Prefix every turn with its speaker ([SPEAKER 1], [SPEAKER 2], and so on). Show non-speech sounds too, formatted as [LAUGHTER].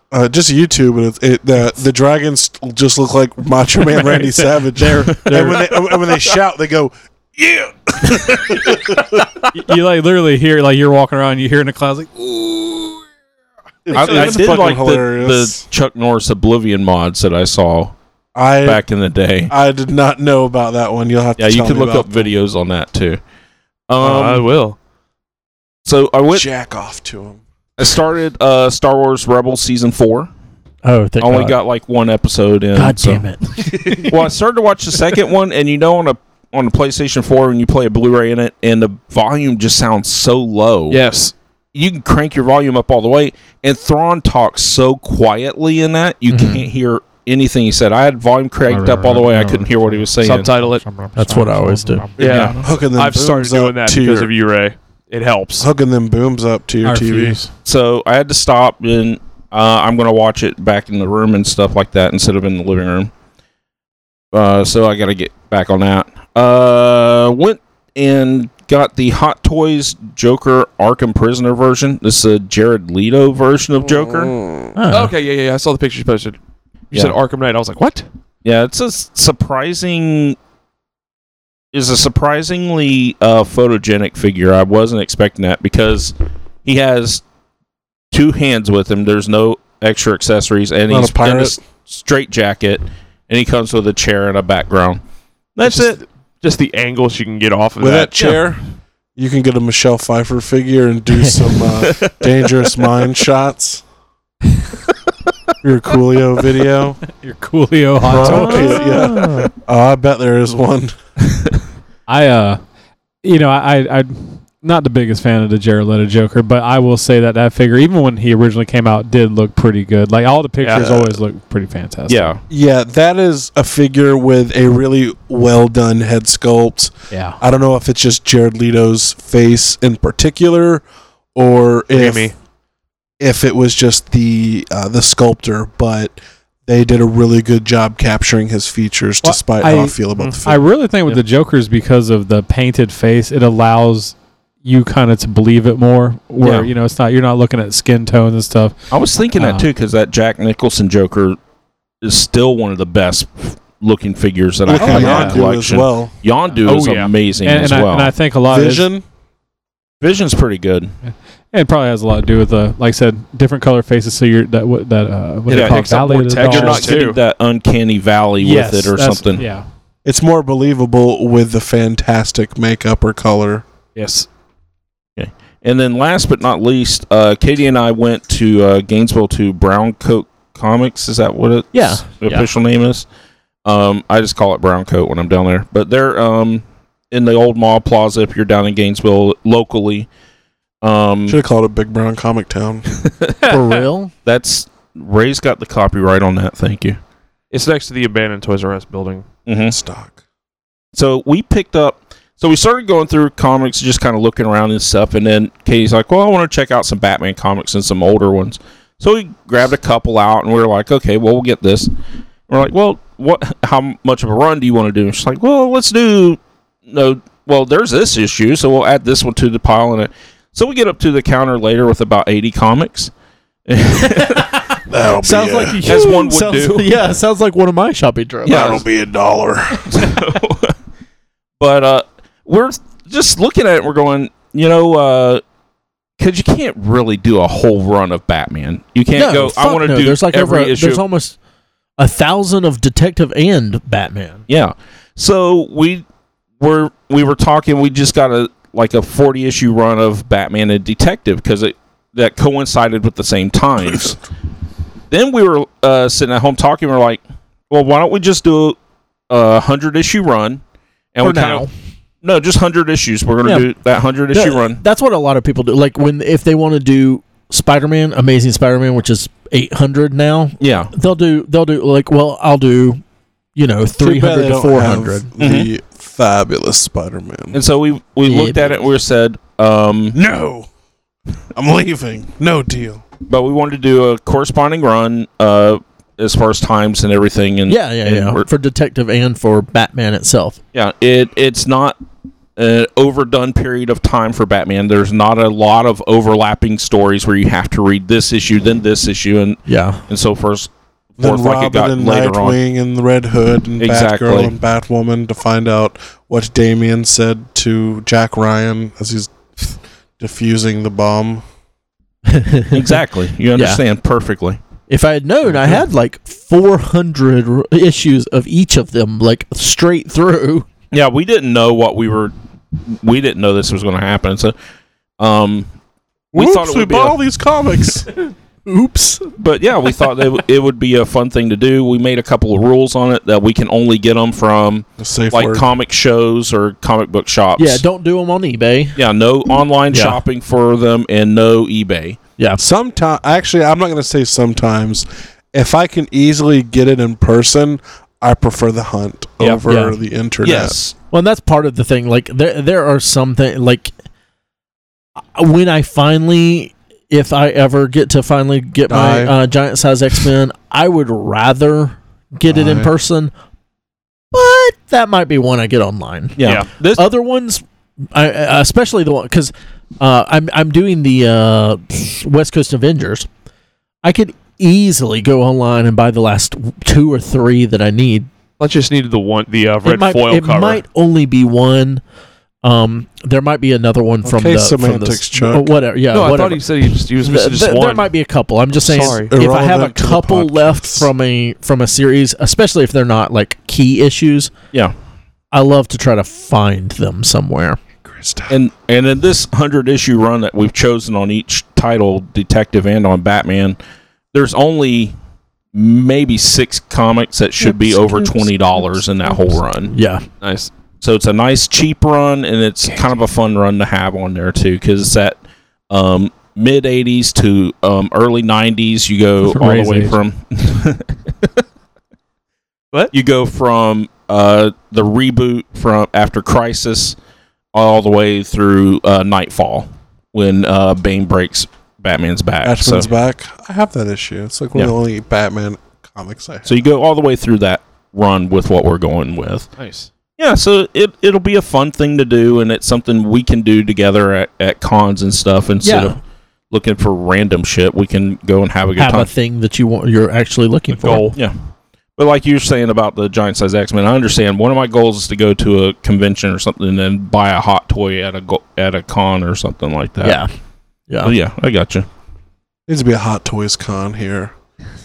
[SPEAKER 1] Uh, just YouTube, and it, it the the dragons just look like Macho
[SPEAKER 2] [LAUGHS]
[SPEAKER 1] Man Randy Savage. and when they and when they shout, they go, "Yeah!"
[SPEAKER 3] You, you, like literally hear like you're walking around, you hear in the clouds like
[SPEAKER 1] It's,
[SPEAKER 2] I, I
[SPEAKER 1] it's
[SPEAKER 2] did
[SPEAKER 1] fucking
[SPEAKER 2] like the,
[SPEAKER 1] hilarious.
[SPEAKER 2] the Chuck Norris Oblivion mods that I saw
[SPEAKER 1] I
[SPEAKER 2] back in the day.
[SPEAKER 1] I did not know about that one. You'll have to
[SPEAKER 2] Yeah, you
[SPEAKER 1] tell
[SPEAKER 2] can
[SPEAKER 1] me
[SPEAKER 2] look up
[SPEAKER 1] about
[SPEAKER 2] videos on that too.
[SPEAKER 4] Uh, I
[SPEAKER 2] Um,
[SPEAKER 4] will.
[SPEAKER 2] so I went.
[SPEAKER 1] jack off to him.
[SPEAKER 2] I started uh, Star Wars Rebels season four.
[SPEAKER 5] Oh, thank
[SPEAKER 2] I only got like one episode in.
[SPEAKER 5] God
[SPEAKER 2] so-
[SPEAKER 5] damn it!
[SPEAKER 2] well, I started to watch the second one, and you know, on a on a PlayStation Four, when you play a Blu-ray in it, and the volume just sounds so low.
[SPEAKER 4] Yes.
[SPEAKER 2] you can crank your volume up all the way. And Thrawn talks so quietly in that you can't hear anything he said. I had volume cranked up Mm-hmm. all the way; I couldn't hear what he was saying.
[SPEAKER 4] Subtitle it.
[SPEAKER 5] That's what I always do.
[SPEAKER 4] Yeah.
[SPEAKER 1] Hooking them
[SPEAKER 4] I've started
[SPEAKER 1] booms up
[SPEAKER 4] doing that
[SPEAKER 1] to
[SPEAKER 4] because
[SPEAKER 1] your,
[SPEAKER 4] of you, Ray. It helps.
[SPEAKER 1] hooking them booms up to your
[SPEAKER 3] I
[SPEAKER 2] E
[SPEAKER 1] TV.
[SPEAKER 3] refuse.
[SPEAKER 2] So I had to stop, and uh, I'm going to watch it back in the room and stuff like that instead of in the living room. Uh, so I got to get back on that. Uh, went and got the Hot Toys Joker Arkham Prisoner version. This is a Jared Leto version of
[SPEAKER 4] Mm.
[SPEAKER 2] Joker.
[SPEAKER 4] Oh, Okay, yeah, yeah, yeah. I saw the pictures posted. You
[SPEAKER 2] Yeah.
[SPEAKER 4] said Arkham Knight. I was like, what?
[SPEAKER 2] Yeah, it's a s- surprising. Is a surprisingly uh, photogenic figure. I wasn't expecting that because he has two hands with him. There's no extra accessories, and
[SPEAKER 1] Not a
[SPEAKER 2] he's in a
[SPEAKER 1] pirate.
[SPEAKER 2] s- straight jacket, and he comes with a chair and a background. That's
[SPEAKER 1] [LAUGHS]
[SPEAKER 4] Just-
[SPEAKER 2] it.
[SPEAKER 4] Just the angles you can get off of
[SPEAKER 1] With that
[SPEAKER 4] that.
[SPEAKER 1] chair, you can get a Michelle Pfeiffer figure and do some
[SPEAKER 2] [LAUGHS]
[SPEAKER 1] uh, dangerous mind shots. Your Coolio video.
[SPEAKER 3] your Coolio hot
[SPEAKER 1] Bro.
[SPEAKER 3] dog.
[SPEAKER 1] Oh,
[SPEAKER 3] [LAUGHS]
[SPEAKER 1] Okay, yeah. Oh, I bet there is one.
[SPEAKER 3] I uh, you know, I, I I'm not the biggest fan of the Jared Leto Joker, but I will say that that figure, even when he originally came out, did look pretty good. Like all the pictures
[SPEAKER 1] Yeah.
[SPEAKER 3] always look pretty fantastic.
[SPEAKER 2] Yeah,
[SPEAKER 1] Yeah, that is a figure with a really well done head sculpt.
[SPEAKER 3] yeah.
[SPEAKER 1] I don't know if it's just Jared Leto's face in particular, or
[SPEAKER 4] at
[SPEAKER 1] if
[SPEAKER 4] me.
[SPEAKER 1] if it was just the uh, the sculptor, but they did a really good job capturing his features,
[SPEAKER 3] Well,
[SPEAKER 1] despite
[SPEAKER 3] I-
[SPEAKER 1] how I feel about the
[SPEAKER 3] I
[SPEAKER 1] film.
[SPEAKER 3] really think with the Joker's because of the painted face, it allows you kind of to believe it more. Where
[SPEAKER 2] Yeah.
[SPEAKER 3] you know it's not you're not looking at skin tones and stuff.
[SPEAKER 2] I was thinking
[SPEAKER 3] Uh.
[SPEAKER 2] that too because that Jack Nicholson Joker is still one of the best looking figures that I
[SPEAKER 1] Look
[SPEAKER 2] have
[SPEAKER 1] at
[SPEAKER 2] in
[SPEAKER 3] yeah.
[SPEAKER 2] my
[SPEAKER 1] Yondu as
[SPEAKER 2] collection.
[SPEAKER 1] well.
[SPEAKER 2] Yondu
[SPEAKER 4] Oh,
[SPEAKER 2] is
[SPEAKER 4] yeah.
[SPEAKER 2] amazing
[SPEAKER 3] And,
[SPEAKER 2] as
[SPEAKER 3] and, I,
[SPEAKER 2] well.
[SPEAKER 3] and I think a lot of
[SPEAKER 1] Vision.
[SPEAKER 2] Vision's pretty good.
[SPEAKER 3] it, it probably has a lot to do with the like I said different color faces. So you're that what that uh, what
[SPEAKER 2] Yeah,
[SPEAKER 3] they
[SPEAKER 2] it
[SPEAKER 3] call
[SPEAKER 4] picks up more
[SPEAKER 3] valley of the
[SPEAKER 4] texture.
[SPEAKER 2] You're
[SPEAKER 3] dolls.
[SPEAKER 2] not getting
[SPEAKER 4] too.
[SPEAKER 2] that uncanny valley
[SPEAKER 3] Yes,
[SPEAKER 2] with it or
[SPEAKER 3] that's-
[SPEAKER 2] something.
[SPEAKER 3] Yeah,
[SPEAKER 1] It's more believable with the fantastic makeup or color.
[SPEAKER 4] Yes.
[SPEAKER 2] And then last but not least, uh, Katie and I went to uh, Gainesville to Brown Coat Comics. Is that what it's
[SPEAKER 5] Yeah.
[SPEAKER 2] the official name is? Um, I just call it brown coat when I'm down there. But they're um, in the old mall plaza if you're down in Gainesville locally. Um,
[SPEAKER 1] Should have called it Big Brown Comic
[SPEAKER 2] [LAUGHS]
[SPEAKER 1] Town.
[SPEAKER 5] For real?
[SPEAKER 2] that's Ray's got the copyright on that. Thank you.
[SPEAKER 4] It's next to the abandoned Toys R Us building.
[SPEAKER 2] Mm-hmm.
[SPEAKER 1] Stock.
[SPEAKER 2] So we picked up. So we started going through comics, just kind of looking around and stuff. And then Katie's like, "Well, I want to check out some Batman comics and some older ones." So we grabbed a couple out, and we were like, "Okay, well, we'll get this." We're like, "Well, what? How much of a run do you want to do?" And she's like, "Well, let's do no. Well, there's this issue, so we'll add this one to the pile." And it. So we get up to the counter later with about 80 comics.
[SPEAKER 1] That'll
[SPEAKER 5] Sounds
[SPEAKER 1] be a,
[SPEAKER 5] like you
[SPEAKER 2] As one would
[SPEAKER 5] sounds,
[SPEAKER 2] do.
[SPEAKER 5] [LAUGHS] Yeah, sounds like one of my shopping trips.
[SPEAKER 2] Yeah.
[SPEAKER 1] that'll be a dollar.
[SPEAKER 2] [LAUGHS] but uh, we're just looking at it. We're going, you know, uh 'cause because you can't really do a whole run of Batman. You can't go. I
[SPEAKER 5] fuck
[SPEAKER 2] want to
[SPEAKER 5] no.
[SPEAKER 2] do
[SPEAKER 5] There's like
[SPEAKER 2] every
[SPEAKER 5] over,
[SPEAKER 2] issue.
[SPEAKER 5] There's almost a thousand of Detective and Batman.
[SPEAKER 2] yeah. So we were we were talking. We just got a like a forty issue run of Batman and Detective because it that coincided with the
[SPEAKER 5] [LAUGHS]
[SPEAKER 2] same times. then we were uh, sitting at home talking. We are like, well, why don't we just do a hundred issue run? And
[SPEAKER 5] For
[SPEAKER 2] we kind
[SPEAKER 5] now.
[SPEAKER 2] of no, just hundred issues. We're gonna
[SPEAKER 5] Yeah.
[SPEAKER 2] do that hundred issue
[SPEAKER 5] Yeah,
[SPEAKER 2] run.
[SPEAKER 5] That's what a lot of people do. Like when if they want to do Spider-Man, Amazing Spider-Man, which is 800 now,
[SPEAKER 2] Yeah.
[SPEAKER 5] they'll do they'll do like well, I'll do you know
[SPEAKER 1] Too
[SPEAKER 5] 300
[SPEAKER 1] bad they
[SPEAKER 5] to
[SPEAKER 1] don't
[SPEAKER 5] 400.
[SPEAKER 1] have The fabulous Spider Man.
[SPEAKER 2] And so we we
[SPEAKER 5] Yeah,
[SPEAKER 2] looked at it and we said, um,
[SPEAKER 1] No, I'm leaving. No deal.
[SPEAKER 2] but we wanted to do a corresponding run uh, as far as times and everything. And
[SPEAKER 5] Yeah, yeah,
[SPEAKER 2] and
[SPEAKER 5] yeah.
[SPEAKER 2] we're-
[SPEAKER 5] For Detective and for Batman itself.
[SPEAKER 2] yeah. It it's not an overdone period of time for Batman. There's not a lot of overlapping stories where you have to read this issue, then this issue, and
[SPEAKER 5] [LAUGHS] Yeah.
[SPEAKER 2] and so forth.
[SPEAKER 1] Then
[SPEAKER 2] forth like it got
[SPEAKER 1] Robin and
[SPEAKER 2] later on.
[SPEAKER 1] Nightwing [LAUGHS] and the Red Hood and
[SPEAKER 2] Exactly.
[SPEAKER 1] Batgirl and Batwoman to find out what Damien said to Jack Ryan as he's defusing the bomb.
[SPEAKER 2] [LAUGHS] Exactly. You understand perfectly.
[SPEAKER 5] If I had known, I had like 400 r- issues of each of them, like straight through.
[SPEAKER 2] yeah we didn't know what we were we didn't know this was going to happen so um we thought it would be a-
[SPEAKER 1] these comics.
[SPEAKER 5] Oops.
[SPEAKER 2] [LAUGHS] but yeah we thought that it would- it would be a fun thing to do we made a couple of rules on it that we can only get them from
[SPEAKER 1] A safe
[SPEAKER 2] like
[SPEAKER 1] word.
[SPEAKER 2] comic shows or comic book shops
[SPEAKER 5] Yeah, don't do them on eBay.
[SPEAKER 2] yeah no online
[SPEAKER 5] Yeah.
[SPEAKER 2] shopping for them and no ebay
[SPEAKER 5] Yeah.
[SPEAKER 1] sometimes actually i'm not going to say sometimes if i can easily get it in person i prefer the hunt
[SPEAKER 2] Yeah.
[SPEAKER 1] over
[SPEAKER 5] Yeah.
[SPEAKER 1] the internet
[SPEAKER 2] yes
[SPEAKER 5] Well, and that's part of the thing. Like there, there are some things. Like uh, when I finally, if I ever get to finally get
[SPEAKER 1] Die.
[SPEAKER 5] my uh, giant size X Men, I would rather get it in
[SPEAKER 1] Die.
[SPEAKER 5] person. But that might be one I get online.
[SPEAKER 2] yeah,
[SPEAKER 4] Yeah.
[SPEAKER 2] this
[SPEAKER 5] Other ones, I, I- especially the one because uh, I'm I'm doing the uh, West Coast Avengers. I could easily go online and buy the last two or three that I need
[SPEAKER 4] I just needed the one, the uh, red
[SPEAKER 5] it might,
[SPEAKER 4] foil
[SPEAKER 5] it
[SPEAKER 4] cover.
[SPEAKER 5] might only be one. Um, there might be another one from
[SPEAKER 1] Okay,
[SPEAKER 5] the
[SPEAKER 1] semantics,
[SPEAKER 5] from
[SPEAKER 1] Chuck.
[SPEAKER 5] the, oh, whatever. Yeah,
[SPEAKER 4] no, I
[SPEAKER 5] whatever.
[SPEAKER 4] thought he said he just used
[SPEAKER 5] Th-
[SPEAKER 4] just
[SPEAKER 5] th- there
[SPEAKER 4] one.
[SPEAKER 5] might be a couple. I'm just saying,
[SPEAKER 4] Sorry.
[SPEAKER 5] if I have a
[SPEAKER 1] Irrelevant to the
[SPEAKER 5] couple left
[SPEAKER 1] podcast.
[SPEAKER 5] from a from a series, especially if they're not like key issues,
[SPEAKER 2] yeah
[SPEAKER 5] I love to try to find them somewhere.
[SPEAKER 1] Krista.
[SPEAKER 2] and and in this hundred issue run that we've chosen on each title, Detective and on Batman, there's only maybe six comics that should be over twenty dollars in that whole run.
[SPEAKER 5] Yeah,
[SPEAKER 4] nice.
[SPEAKER 2] So it's a nice cheap run, and it's kind of a fun run to have on there too, because it's that um, mid '80s to um, early '90s. You go all the
[SPEAKER 3] Raise
[SPEAKER 2] way
[SPEAKER 3] age.
[SPEAKER 2] from
[SPEAKER 4] What?
[SPEAKER 2] you go from uh, the reboot from after Crisis all the way through uh, Nightfall when uh, Bane breaks Batman's back.
[SPEAKER 1] batman's
[SPEAKER 2] so,
[SPEAKER 1] back i have that issue it's like one of the only batman comics i have
[SPEAKER 2] so you go all the way through that run with what we're going with.
[SPEAKER 4] Nice.
[SPEAKER 2] Yeah, so it it'll be a fun thing to do, and it's something we can do together at, at cons and stuff instead
[SPEAKER 5] Yeah.
[SPEAKER 2] of looking for random shit. We can go and have a good
[SPEAKER 5] have
[SPEAKER 2] time.
[SPEAKER 5] a thing that you want. You're actually looking for.
[SPEAKER 4] Goal.
[SPEAKER 2] Yeah. But like you're saying about the giant size X Men, I understand. One of my goals is to go to a convention or something and then buy a hot toy at a go- at a con or something like that.
[SPEAKER 5] Yeah, yeah.
[SPEAKER 2] But yeah, I got you.
[SPEAKER 1] needs to be a hot toys con here